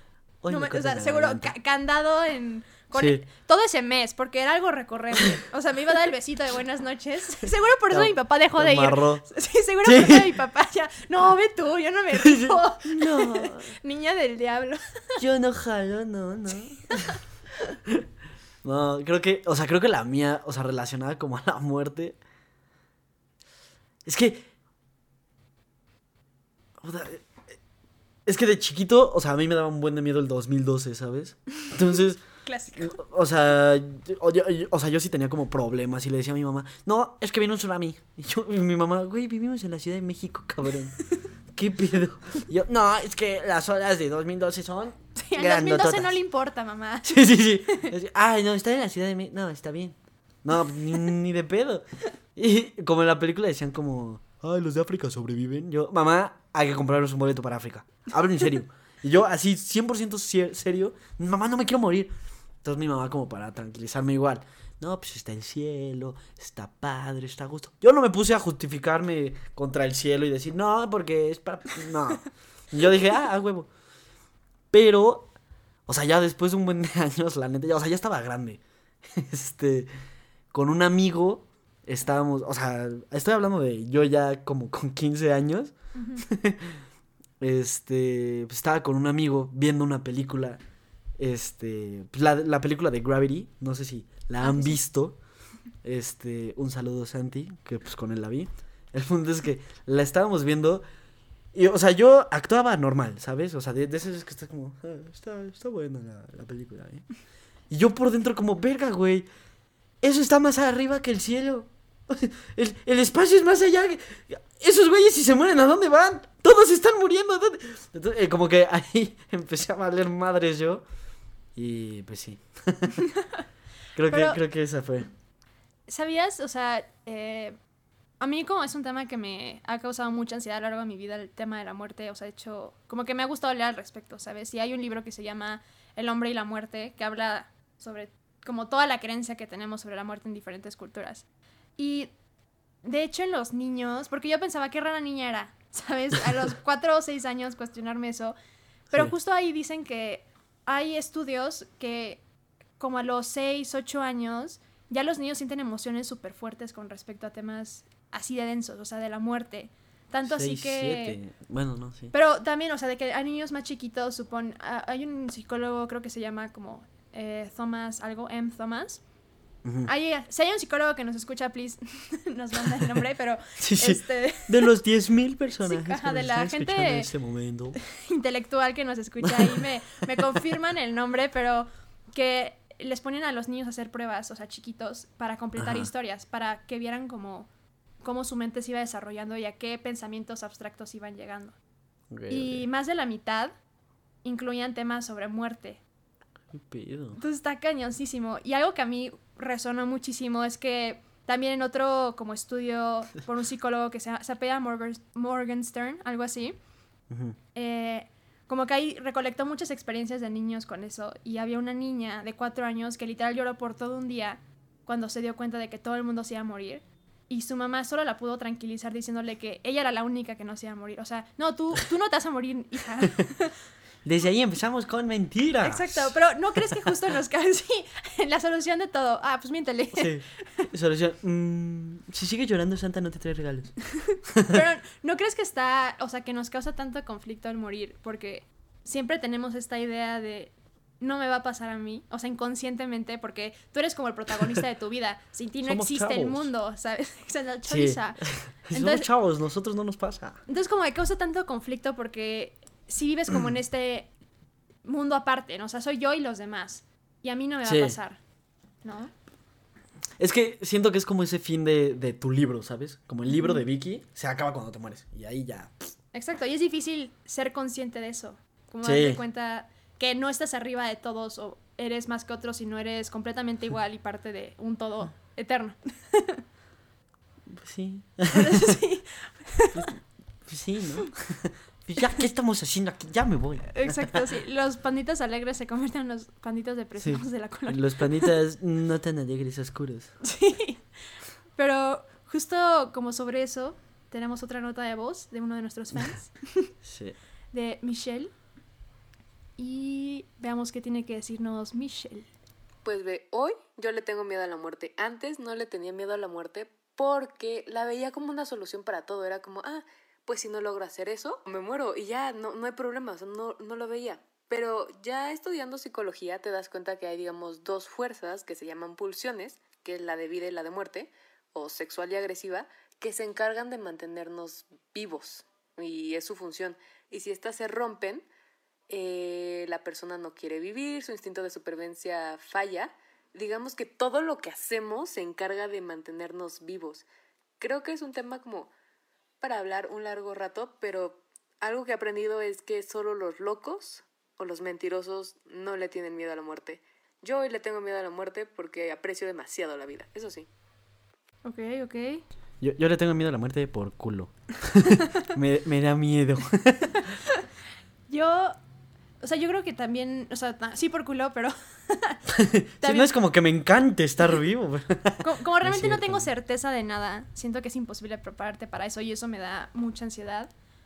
No o sea, seguro candado en todo ese mes, porque era algo recurrente. O sea, me iba a dar el besito de buenas noches. Seguro por eso mi papá dejó de ir. Sí, seguro por eso mi papá ya. No, ve tú, yo no me río. No. Niña del diablo. Yo no jalo, no, no. No, creo que, o sea, creo que la mía, o sea, relacionada como a la muerte. Es que. O sea, es que de chiquito, o sea, a mí me daba un buen de miedo el 2012, ¿sabes? Entonces... Clásico. O sea, yo, o sea, yo sí tenía como problemas y le decía a mi mamá, no, es que viene un tsunami. Y yo, mi mamá, güey, vivimos en la Ciudad de México, cabrón. ¿Qué pedo? Y yo, no, es que las olas de 2012 son. Sí, en 2012 no le importa, mamá. Sí, sí, sí. Ay, no, está en la Ciudad de México. No, está bien. No, ni, ni de pedo. Y como en la película decían como, ay, los de África sobreviven. Yo, mamá, hay que comprarnos un boleto para África. Hablo en serio. Y yo, así, 100% serio, mamá, no me quiero morir. Entonces mi mamá, como para tranquilizarme igual, no, pues está el cielo, está padre, está a gusto. Yo no me puse a justificarme contra el cielo y decir, no, porque es para. No. Yo dije, ah, a huevo. Pero, o sea, ya después de un buen de años, la neta, ya, o sea, ya estaba grande. Este, con un amigo estábamos, o sea, estoy hablando de yo ya como con 15 años. este, pues estaba con un amigo viendo una película, este, pues la, película de Gravity, no sé si la han visto. Este, un saludo Santi, que pues con él la vi. El punto es que la estábamos viendo. Y, o sea, yo actuaba normal, ¿sabes? O sea, de, de esas veces que está como. "Ah, está, está buena la, la película, ¿eh? Y yo por dentro, como, verga, güey. Eso está más arriba que el cielo. El, el espacio es más allá. Esos güeyes, si se mueren, ¿a dónde van? Todos están muriendo. Entonces, eh, como que ahí empecé a valer madres yo. Y pues sí. creo, Pero- que, creo que esa fue. ¿Sabías? O sea, eh, a mí como es un tema que me ha causado mucha ansiedad a lo largo de mi vida, el tema de la muerte, o sea, de hecho, como que me ha gustado leer al respecto, ¿sabes? Y hay un libro que se llama El hombre y la muerte, que habla sobre como toda la creencia que tenemos sobre la muerte en diferentes culturas. Y de hecho en los niños, porque yo pensaba qué rara niña era, ¿sabes? A los cuatro o seis años cuestionarme eso. Pero Sí. justo ahí dicen que hay estudios que como a los seis, ocho años, ya los niños sienten emociones súper fuertes con respecto a temas así de densos, o sea, de la muerte. Tanto así que... siete. Bueno, no, sí. Pero también, o sea, de que hay niños más chiquitos, supone... ah, Hay un psicólogo, creo que se llama como eh, Thomas, algo, M. Thomas. Si hay un psicólogo que nos escucha, please, nos manda el nombre, pero Sí, sí. este De los 10.000 personajes Sí, ajá, que de nos la están gente- en este momento. intelectual que nos escucha ahí me, me confirman el nombre, pero que les ponen a los niños a hacer pruebas, o sea, chiquitos, para completar Ajá. historias, para que vieran cómo, cómo su mente se iba desarrollando y a qué pensamientos abstractos iban llegando. Y más de la mitad incluían temas sobre muerte. ¿Qué pedo? Entonces está cañoncísimo. Y algo que a mí resonó muchísimo es que también en otro como estudio por un psicólogo que se, se apellida Morgan, Morgenstern, algo así, Ujú. eh, como que ahí recolectó muchas experiencias de niños con eso. Y había una niña de cuatro años que literal lloró por todo un día cuando se dio cuenta de que todo el mundo se iba a morir. Y su mamá solo la pudo tranquilizar diciéndole que ella era la única que no se iba a morir. O sea, no, tú, tú no te vas a morir, hija. Desde ahí empezamos con mentiras. Exacto, pero ¿no crees que justo nos cae así en la solución de todo? Ah, pues miéntele. Sí. Solución. mm, si sigue llorando, Santa no te trae regalos. Pero ¿no crees que está, o sea, que nos causa tanto conflicto el morir? Porque siempre tenemos esta idea de no me va a pasar a mí, o sea, inconscientemente, porque tú eres como el protagonista de tu vida. Sin ti no Somos existe el mundo, ¿sabes? Esa es la Sí. chaviza. Somos Entonces- chavos, nosotros no nos pasa. Entonces, como que causa tanto conflicto porque si vives como en este mundo aparte, ¿no? O sea, soy yo y los demás. Y a mí no me va Sí. a pasar, ¿no? Es que siento que es como ese fin de, de tu libro, ¿sabes? Como el libro de Vicky se acaba cuando te mueres. Y ahí ya. Exacto, y es difícil ser consciente de eso. Como Sí. darte cuenta que no estás arriba de todos o eres más que otros, sino eres completamente igual y parte de un todo eterno. Pues sí. Sí, Pues sí, ¿no? Ya, ¿qué estamos haciendo aquí? Ya me voy. exacto, sí. Los panditas alegres se convierten en los panditas depresivos Sí. de la colonia. Los panitas no tan alegres, oscuros. Sí. Pero justo como sobre eso, tenemos otra nota de voz de uno de nuestros fans, Sí. de Michelle. Y veamos qué tiene que decirnos Michelle. Pues ve, hoy yo le tengo miedo a la muerte. Antes no le tenía miedo a la muerte porque la veía como una solución para todo. Era como, ah, pues si no logro hacer eso, me muero y ya, no, no hay problema, o sea, no, no lo veía. Pero ya estudiando psicología te das cuenta que hay, digamos, dos fuerzas que se llaman pulsiones, que es la de vida y la de muerte, o sexual y agresiva, que se encargan de mantenernos vivos. Y es su función. Y si estas se rompen, eh, la persona no quiere vivir, su instinto de supervivencia falla. Digamos que todo lo que hacemos se encarga de mantenernos vivos. Creo que es un tema como para hablar un largo rato, pero algo que he aprendido es que solo los locos o los mentirosos no le tienen miedo a la muerte. Yo hoy le tengo miedo a la muerte porque aprecio demasiado la vida, eso sí. Ok, ok. Yo, yo le tengo miedo a la muerte por culo. me, me da miedo. Yo, o sea, yo creo que también, o sea, sí por culo, pero Si También- no es como que me encante estar vivo. como, como realmente no tengo certeza de nada, siento que es imposible prepararte para eso y eso me da mucha ansiedad.